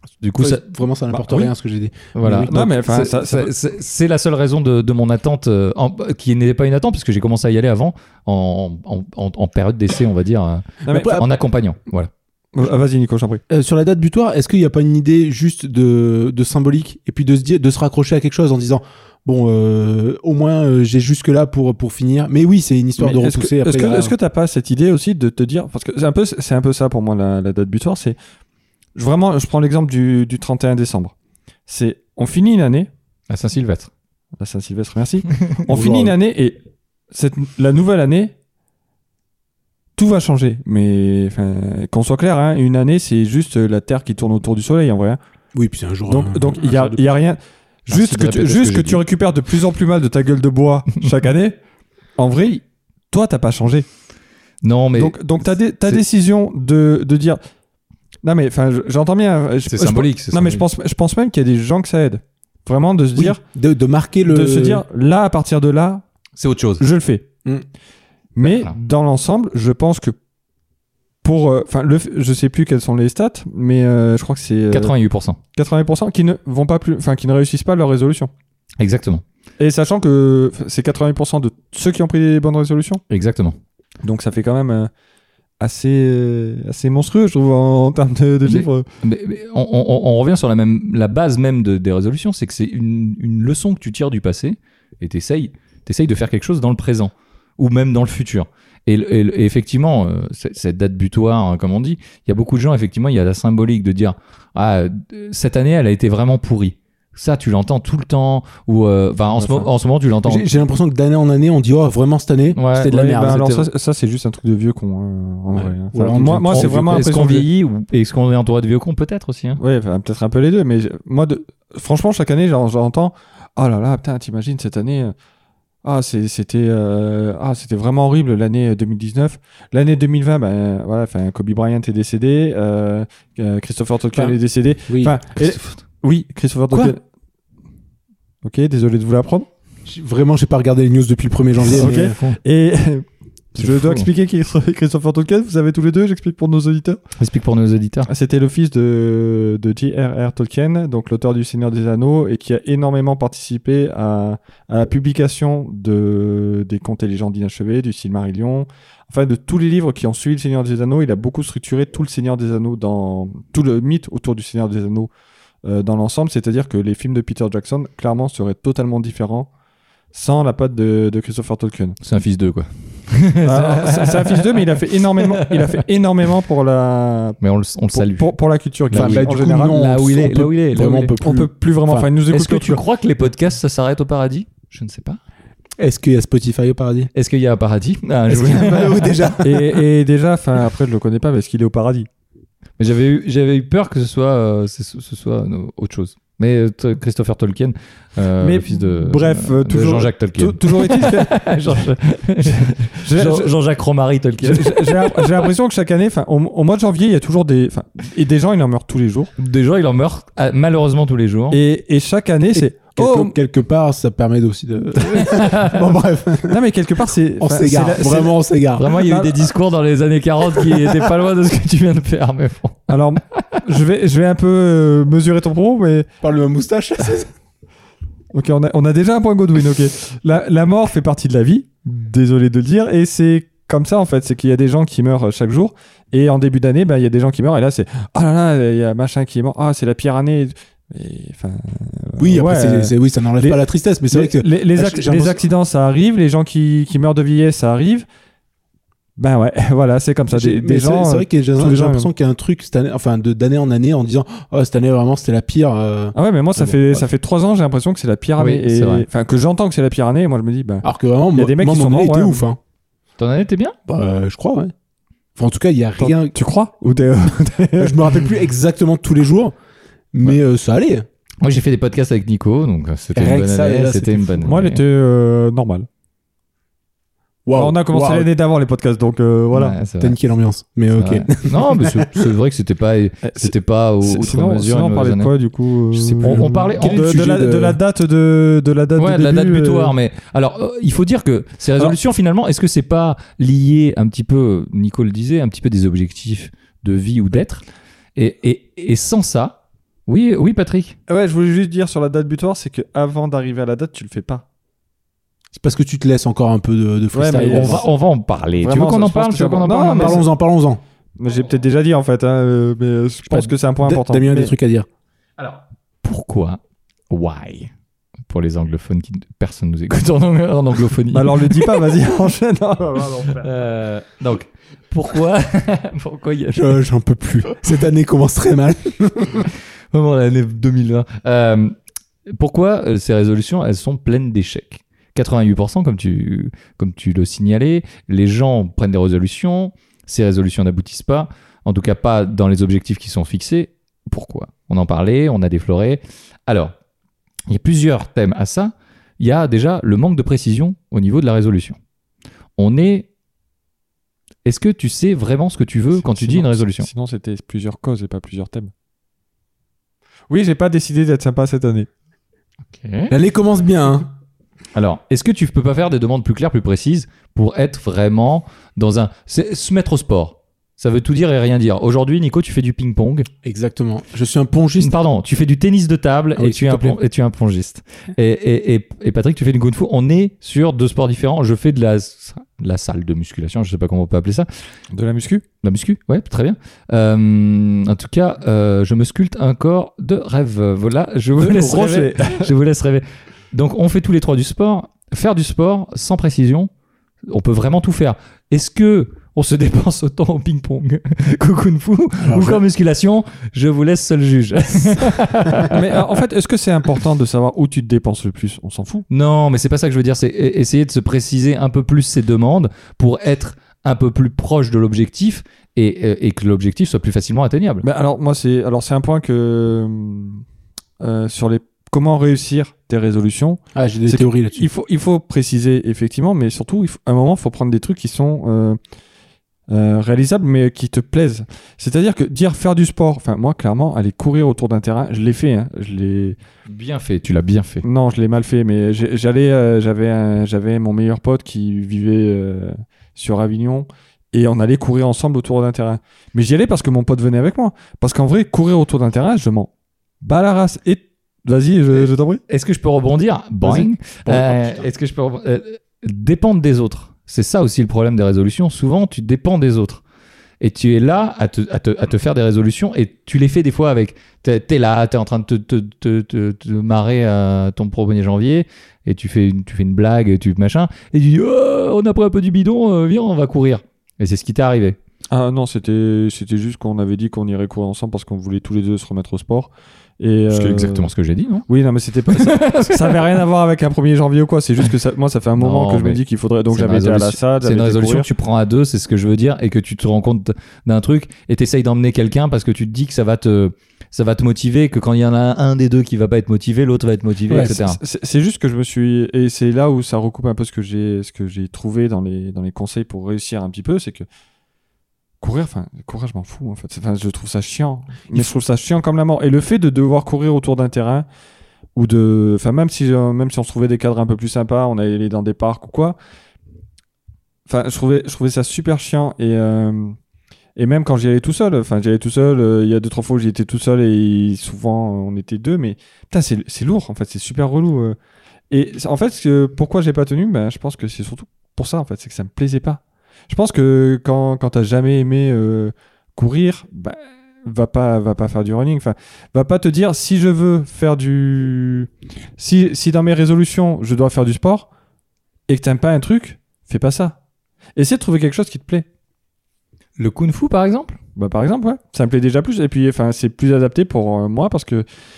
Du coup, Ouais, ça- Vraiment, ça n'importe Bah, oui. rien ce que j'ai dit. voilà. oui. Non, mais enfin, C'est- ça- ça c'est- c'est- C'est la seule raison de, de mon attente, euh, en- qui n'était pas une attente, puisque j'ai commencé à y aller avant, en, en- en- en période d'essai, on va dire, euh, Non, mais- Après, en accompagnant. Voilà. Ah, Vas-y, Nico, j'en prie. Euh, sur la date butoir, est-ce qu'il n'y a pas une idée juste de, de symbolique et puis de se, dire, de se raccrocher à quelque chose en disant bon, euh, au moins euh, j'ai jusque là pour, pour finir. Mais oui, c'est une histoire Mais de est-ce que- repousser. après, Est-ce que derrière. est-ce que t'as pas cette idée aussi de te dire parce que c'est un peu c'est un peu ça pour moi la, la date butoir c'est je- vraiment je prends l'exemple du, du 31 décembre c'est on finit une année À Saint-Sylvestre. la Saint-Sylvestre merci on Bonjour à finit une vous. année et cette la nouvelle année tout va changer mais enfin, qu'on soit clair hein, une année c'est juste la Terre qui tourne autour du Soleil en vrai hein. Oui, puis c'est un jour. hein. un- donc donc il un y Ah, a jour de- il y a rien Merci juste de que tu, répéter ce juste que que j'ai tu dit. récupères de plus en plus mal de ta gueule de bois chaque année en vrai toi t'as pas changé Non, mais donc, donc ta, dé- ta c'est- décision de, de dire. Non, mais enfin, je- j'entends bien. je- c'est je- symbolique. c'est Non, mais je symbolique. pense, je pense même qu'il y a des gens que ça aide. Vraiment, de se Oui, dire. de, de marquer le. De se dire, là, à partir de là, C'est autre chose. je le fais. Mm. Mais Voilà. dans l'ensemble, je pense que pour. euh, Enfin, le f- je sais plus quelles sont les stats, mais euh, je crois que c'est euh, 88%. 80% qui ne vont pas plus. Enfin, qui ne réussissent pas leur résolution. Exactement. Et sachant que enfin, c'est 80% de ceux qui ont pris les bonnes résolutions. Exactement. Donc ça fait quand même euh, assez, euh, assez monstrueux, je trouve, en, en termes de, de Mais- chiffres. Mais, mais on, on- on revient sur la, même, la base même de- des résolutions, c'est que c'est une, une leçon que tu tires du passé et t'essayes, t'essayes de faire quelque chose dans le présent ou même dans le futur. Et, le- et le- et effectivement, euh, c- cette date butoir, hein, comme on dit, il y a beaucoup de gens, effectivement, il y a la symbolique de dire Ah, euh, cette année, elle a été vraiment pourrie. Ça, tu l'entends tout le temps, ou euh, enfin, en, ce Enfin, mo- en ce moment, tu l'entends. J'ai j'ai l'impression que d'année en année, on dit oh vraiment cette année, Ouais, c'était de la ouais, merde. bah, alors ça, c'était- ça, c'est juste un truc de vieux con. hein, en Ouais. vrai, hein. Ou alors, Enfin, moi, on- moi on- c'est vraiment Est-ce l'impression qu'on que j'ai- vieillit ou est-ce qu'on est entouré de vieux cons Peut-être aussi. hein. Ouais, enfin, peut-être un peu les deux, mais je- moi, de, franchement, chaque année, j'en- j'entends Oh là là, putain, t'imagines cette année euh, ah, c'est- c'était euh, ah, c'était vraiment horrible l'année 2019. L'année 2020, ben, voilà, enfin, Kobe Bryant est décédé, euh, euh, Christopher Tolkien Enfin, est décédé. Oui. Enfin, et- oui, Christopher Quoi Tolkien. Ok, désolé de vous l'apprendre. J'ai- Vraiment, j'ai pas regardé les news depuis le 1er janvier. Ok. mais- Et C'est je fou. dois expliquer qui est Christopher Tolkien, vous savez tous les deux, j'explique pour nos auditeurs. Explique pour nos auditeurs. Ah, C'était le fils de, de J.R.R. Tolkien, donc l'auteur du Seigneur des Anneaux, et qui a énormément participé à, à la publication de, des Contes et légendes inachevées, du Silmarillion, enfin de tous les livres qui ont suivi le Seigneur des Anneaux. Il a beaucoup structuré tout le Seigneur des Anneaux, dans tout le mythe autour du Seigneur des Anneaux euh, dans l'ensemble. C'est-à-dire que les films de Peter Jackson, clairement, seraient totalement différents sans la patte de, de Christopher Tolkien. C'est un fils d'eux, quoi. Alors, c'est c'est un fils d'eux, mais il a fait énormément, il a fait énormément pour la, Mais on le, on le pour, salue. pour- pour la culture. Là geek. où il- en bah, du coup, général, non, là où il est, on peut- là où il est, là où vraiment, il est. on peut plus. on peut plus vraiment. Enfin, Enfin, il nous Est-ce écoute que tu plus. crois que les podcasts, ça s'arrête au paradis Je ne sais pas. Est-ce qu'il y a Spotify au paradis Est-ce qu'il y a un paradis Ah, je Est-ce voulais- qu'il y a- Oui, déjà Et, et déjà, enfin, après, je le connais pas parce qu'il est au paradis. Mais j'avais eu, j'avais eu peur que ce soit, euh, ce, ce soit euh, autre chose. Mais euh, t- Christopher Tolkien, euh, Mais le fils de, bref, euh, euh, de toujours- Jean-Jacques Tolkien. Tou- Toujours est-il que Ah, Jean- j'ai- Jean- Jean-Jacques Romary Tolkien. j'ai- j'ai- j'ai j'ai l'impression que chaque année, enfin, au, au mois de janvier, il y a toujours des, enfin, et des gens, il en meurt tous les jours. Des gens, il en meurt ah, malheureusement tous les jours. Et, et chaque année, c'est quelque, oh, quelque part, ça permet aussi de. bon, bref, non mais quelque part, c'est on enfin, s'égare. c'est la- c'est- Vraiment, on s'égare. Vraiment, il y a eu des discours dans les années 40 qui étaient pas loin de ce que tu viens de faire, mais bon. Alors, je vais, je vais un peu euh, mesurer ton propos, mais Parle de ma moustache. Ok, on a, on a déjà un point Godwin, ok. La, la mort fait partie de la vie, désolé de le dire, et c'est comme ça en fait, c'est qu'il y a des gens qui meurent euh, chaque jour, et en début d'année, bah, ben, il y a des gens qui meurent, et là c'est « Ah là là, il y a machin qui est mort, ah c'est la pire année !» Et, Enfin, Oui, après, ouais, c'est- c'est- oui, ça n'enlève les- pas la tristesse, mais c'est les, vrai que les- les Ah, ac- j'ai les l'impression- accidents, ça arrive. Les gens qui, qui meurent de vieillesse, ça arrive. Ben ouais, voilà, c'est comme ça. J'ai- Des, des mais c'est- gens. c'est vrai que j'ai tous les j'ai gens, l'impression qu'il y a un truc cette année, enfin de d'année en année en disant oh cette année vraiment c'était la pire. euh. Ah ouais, mais moi, ça Bon, fait ouais. ça fait trois ans, j'ai l'impression que c'est la pire Oui, année. et- c'est vrai. Enfin, que j'entends que c'est la pire année. Et moi, je me dis, ben. Alors que vraiment, Il y a moi, des mecs moi, qui mon sont année morts, était ouais. ouf. Hein. T'en année, t'es bien Bah, euh, je crois ouais. Enfin en tout cas il y a Attends, rien. Tu crois Ou t'es- euh, je me rappelle plus exactement tous les jours, mais euh, ça allait. Moi, j'ai fait des podcasts avec Nico, donc euh, c'était Rien une que bonne ça, année. là, C'était c'était une fou. bonne année. Moi, elle était euh, normale. Waouh, on a commencé waouh, l'année d'avant les podcasts, donc euh, voilà. Ouais, c'est T'as vrai, niqué l'ambiance. Mais c'est ok. vrai. Non, mais c'est c'est vrai que c'était pas, c'était pas au, Euh, C'est- outre sinon, mesure. sinon, une on parlait mauvaise de année. quoi du coup euh, Je sais plus. On- on parlait- Quel on- est le de- sujet de, la, de- de la date de de la date Ouais, de de la date début, euh, butoir, mais alors euh, il faut dire que ces résolutions finalement, est-ce que c'est pas lié un petit peu, Nico le disait, un petit peu des objectifs de vie ou d'être, et, et, et sans ça, oui, oui Patrick, Ouais, je voulais juste dire sur la date butoir, c'est que avant d'arriver à la date, tu le fais pas. C'est parce que tu te laisses encore un peu de, de freestyle. mais on Ah, yes. va, on va en parler. Vraiment, tu veux qu'on en je pense parle que Tu veux c'est qu'on en important. parle Non, mais c'est- Parlons-en, parlons-en. Mais j'ai peut-être déjà dit en fait, hein, euh, mais euh, je pense pas, que c'est un point Da- important. Damien a Mais- des trucs à dire. Alors, pourquoi Why Pour les anglophones, qui... personne nous écoute en, ang- en anglophonie. Bah alors le dis pas, vas-y, enchaîne. Non, non, non, non. Euh, donc, pourquoi Pourquoi il y a Je- J'en peux plus. Cette année commence très mal. Vraiment, l'année 2020. Euh, pourquoi euh, ces résolutions, elles sont pleines d'échecs 88%, comme tu, comme tu le signalais, les gens prennent des résolutions, ces résolutions n'aboutissent pas, en tout cas pas dans les objectifs qui sont fixés. Pourquoi On en parlait, on a défloré. Alors, il y a plusieurs thèmes à ça. Il y a déjà le manque de précision au niveau de la résolution. On est... Est-ce que tu sais vraiment ce que tu veux quand tu dis Sinon- une résolution Sinon, c'était plusieurs causes et pas plusieurs thèmes. Oui, j'ai pas décidé d'être sympa cette année. L'année commence bien. hein. Alors, est-ce que tu peux pas faire des demandes plus claires, plus précises pour être vraiment dans un. c'est- Se mettre au sport. Ça veut tout dire et rien dire. Aujourd'hui, Nico, tu fais du ping-pong. Exactement. Je suis un pongiste. Pardon, tu fais du tennis de table Ah et, oui, tu es s'il un te plaît. pon- et tu es un pongiste. Et, et- et- et Patrick, tu fais du kung fu. On est sur deux sports différents. Je fais de la, de la salle de musculation, je sais pas comment on peut appeler ça. De la muscu La muscu, ouais, très bien. Euh, en tout cas, euh, je me sculpte un corps de rêve. Voilà, je vous laisse rêver. Rocher. Je vous laisse rêver. Donc, on fait tous les trois du sport. Faire du sport sans précision, on peut vraiment tout faire. Est-ce que on se dépense autant au ping-pong qu'au kung-fu Alors, ou je- qu'en musculation Je vous laisse seul juge. Mais euh, en fait, est-ce que c'est important de savoir où tu te dépenses le plus On s'en fout. non, mais c'est pas ça que je veux dire. C'est e- essayer de se préciser un peu plus ses demandes pour être un peu plus proche de l'objectif et, euh, et que l'objectif soit plus facilement atteignable. Mais Bah, alors moi c'est alors c'est un point que euh, sur les comment réussir tes résolutions. Ah, j'ai des C'est- théories là-dessus. Il faut il faut préciser effectivement, mais surtout il faut- à un moment il faut prendre des trucs qui sont euh, euh, réalisables mais qui te plaisent. C'est-à-dire que dire faire du sport, enfin moi clairement aller courir autour d'un terrain, je l'ai fait, hein, je l'ai Bien fait, tu l'as bien fait. non je l'ai mal fait, mais j'ai- j'allais euh, j'avais un- j'avais mon meilleur pote qui vivait euh, sur Avignon et on allait courir ensemble autour d'un terrain. Mais j'y allais parce que mon pote venait avec moi. Parce qu'en vrai, courir autour d'un terrain, je m'en bats la race. Et vas-y, je, je t'en prie. Est-ce que je peux rebondir Boing. Euh, Est-ce que je peux rebondir Euh, dépendre des autres C'est ça aussi le problème des résolutions. Souvent, tu dépends des autres. Et tu es là à te, à te- à te faire des résolutions et tu les fais des fois avec. T'es t'es là, t'es en train de te, te- te- te- te marrer à ton 1er janvier et tu fais une, tu fais une blague, tu machin, et tu dis Oh, on a pris un peu du bidon, euh, viens, on va courir. Et c'est ce qui t'est arrivé. Ah non, c'était c'était juste qu'on avait dit qu'on irait courir ensemble parce qu'on voulait tous les deux se remettre au sport. Et C'est euh, exactement ce que j'ai dit, non Oui, non, mais c'était pas ça. ça avait rien à voir avec un 1er janvier ou quoi. C'est juste que ça, moi, ça fait un moment Non, que je me mais dis qu'il faudrait. Donc c'est une j'avais été à la résolution- salle. C'est j'avais une été résolution courir. que tu prends à deux, c'est ce que je veux dire, et que tu te rends compte d'un truc et t'essayes d'emmener quelqu'un parce que tu te dis que ça va te, ça va te motiver, que quand il y en a un des deux qui va pas être motivé, l'autre va être motivé, Ouais, etc. c'est- C'est c'est juste que je me suis et c'est là où ça recoupe un peu ce que j'ai ce que j'ai trouvé dans les dans les conseils pour réussir un petit peu, c'est que courir, enfin courir, je m'en fous en fait. Enfin, je trouve ça chiant. Mais je trouve ça chiant comme la mort. Et le fait de devoir courir autour d'un terrain ou de, enfin même si euh, même si on se trouvait des cadres un peu plus sympas, on allait dans des parcs ou quoi. Enfin, je trouvais je trouvais ça super chiant et euh, et même quand j'y allais tout seul, enfin j'y allais tout seul, euh, il y a deux trois fois où j'y étais tout seul et souvent euh, on était deux, mais putain c'est c'est lourd en fait, c'est super relou. euh. Et c'est- en fait, ce que- pourquoi j'ai pas tenu, ben, je pense que c'est surtout pour ça en fait, c'est que ça me plaisait pas. Je pense que quand quand t'as jamais aimé euh, courir, ben va pas va pas faire du running enfin va pas te dire si je veux faire du si, si dans mes résolutions je dois faire du sport et que t'aimes pas un truc fais pas ça essaie de trouver quelque chose qui te plaît Le kung fu, par exemple bah par exemple ouais ça me plaît déjà plus et puis enfin c'est plus adapté pour euh, moi parce que